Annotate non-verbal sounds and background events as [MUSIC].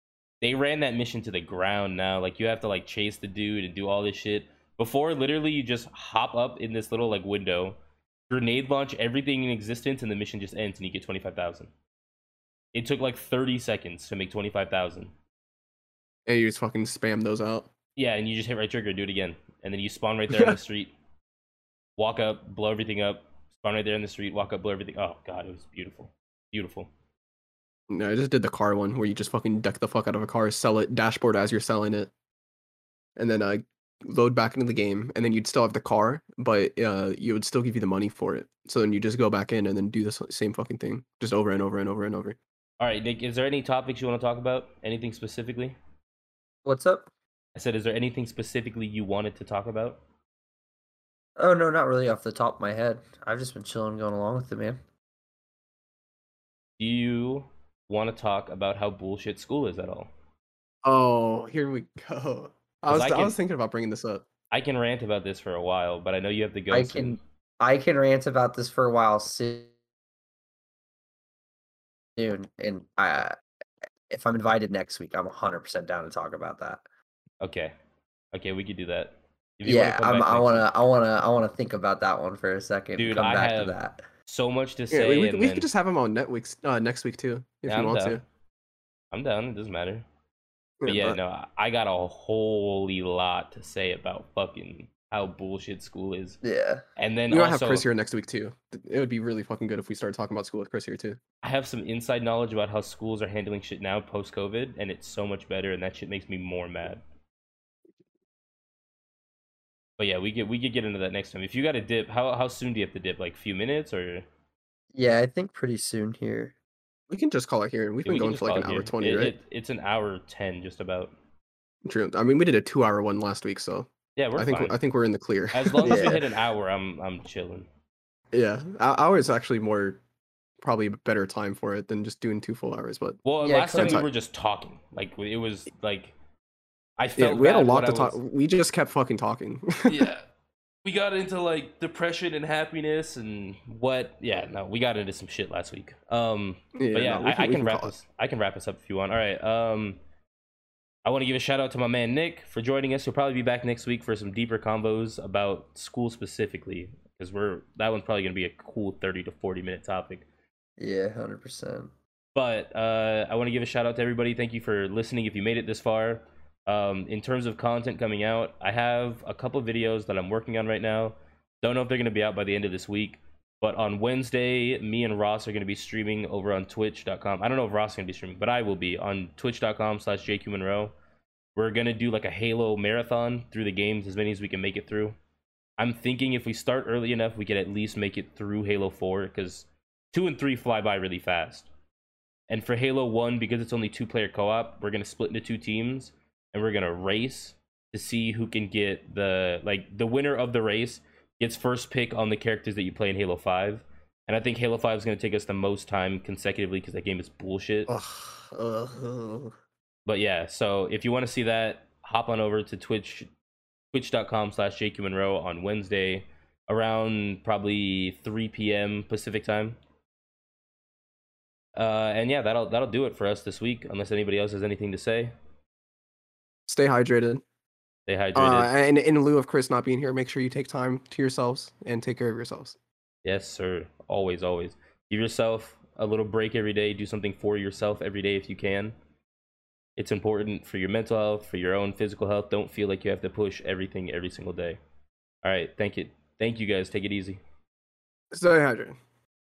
they ran that mission to the ground now. Like, you have to like chase the dude and do all this shit. Before, literally, you just hop up in this little like window, grenade launch everything in existence, and the mission just ends, and you get twenty five thousand. It took like thirty seconds to make twenty five thousand. And you just fucking spam those out. Yeah, and you just hit right trigger, do it again, and then you spawn right there on the street. Walk up, blow everything up. Spawn right there in the street. Walk up, blow everything. Oh god, it was beautiful, beautiful. No, I just did the car one where you just fucking deck the fuck out of a car, sell it dashboard as you're selling it, and then uh, load back into the game, and then you'd still have the car, but uh, you would still give you the money for it. So then you just go back in and then do the s- same fucking thing, just over and over and over and over. All right, Nick, is there any topics you want to talk about? Anything specifically? What's up? I said, is there anything specifically you wanted to talk about? Oh no, not really off the top of my head. I've just been chilling, going along with it, man. Do you want to talk about how bullshit school is at all? Oh, here we go. I 'Cause was I I, can- was thinking about bringing this up. I can rant about this for a while, but I know you have to go. I soon. can I can rant about this for a while soon. Soon, and I, if I'm invited next week, I'm 100 percent down to talk about that. Okay, okay, we could do that. If you wanna Yeah, come I'm, back I next want week. to, I want to, I want to think about that one for a second. and Dude, come I back have- to that. So much to Yeah, say. we, we, and we then... could just have him on Netflix uh, next week too, if Yeah, you I'm want down. to. I'm down. It doesn't matter. But Yeah, yeah, but- no, I- I got a holy lot to say about fucking how bullshit school is. Yeah, And then we might have also, Chris here next week too. Th- It would be really fucking good if we started talking about school with Chris here too. I have some inside knowledge about how schools are handling shit now post COVID, and it's so much better, and that shit makes me more mad. But yeah, we get we could get into that next time. If you got to dip, how how soon do you have to dip? Like few minutes or? yeah. I think pretty soon here. We can just call it here. We've Yeah, been we can going just for like call an it hour here. twenty, It- right? it- it's an hour ten, just about. True. I mean, we did a two-hour one last week, so Yeah, we're I think fine. we're, I think we're in the clear. [LAUGHS] As long as we Yeah. hit an hour, I'm I'm chilling. yeah, ou- ours actually more probably a better time for it than just doing two full hours. But Well, Yeah, last time correct. we were just talking. Like it was like I yeah, felt we had a bad lot when to I talk. was- We just kept fucking talking. [LAUGHS] yeah. We got into like depression and happiness and what yeah, no, we got into some shit last week. Um but yeah, no, we I, I we can wrap call it. us I can wrap us up if you want. All right. Um I want to give a shout out to my man Nick for joining us. He'll probably be back next week for some deeper combos about school specifically. Because we're that one's probably gonna be a cool thirty to forty minute topic. Yeah, hundred percent. But uh, I want to give a shout out to everybody. Thank you for listening. If you made it this far, um, in terms of content coming out, I have a couple videos that I'm working on right now. Don't know if they're going to be out by the end of this week. But on Wednesday, me and Ross are going to be streaming over on Twitch.com. I don't know if Ross is going to be streaming, but I will be on Twitch.com slash JQ Monroe. We're going to do like a Halo marathon through the games, as many as we can make it through. I'm thinking if we start early enough, we could at least make it through Halo 4 because 2 and 3 fly by really fast. And for Halo 1, because it's only two player co op, we're going to split into two teams and we're going to race to see who can get the, like, the winner of the race gets first pick on the characters that you play in Halo 5. And I think Halo 5 is going to take us the most time consecutively because that game is Oh, bullshit. Ugh, ugh. But yeah, so if you want to see that, hop on over to Twitch, twitch.com slash JQ Monroe on Wednesday around probably 3 p.m. Pacific time. Uh, and yeah, that'll that'll do it for us this week. Unless anybody else has anything to say, Stay hydrated. stay hydrated. Uh, and in lieu of Chris not being here, make sure you take time to yourselves and take care of yourselves. yes, sir. Always, always. Give yourself a little break every day. Do something for yourself every day if you can. It's important for your mental health, for your own physical health. Don't feel like you have to push everything every single day. All right, thank you, thank you guys. Take it easy. Stay hydrated.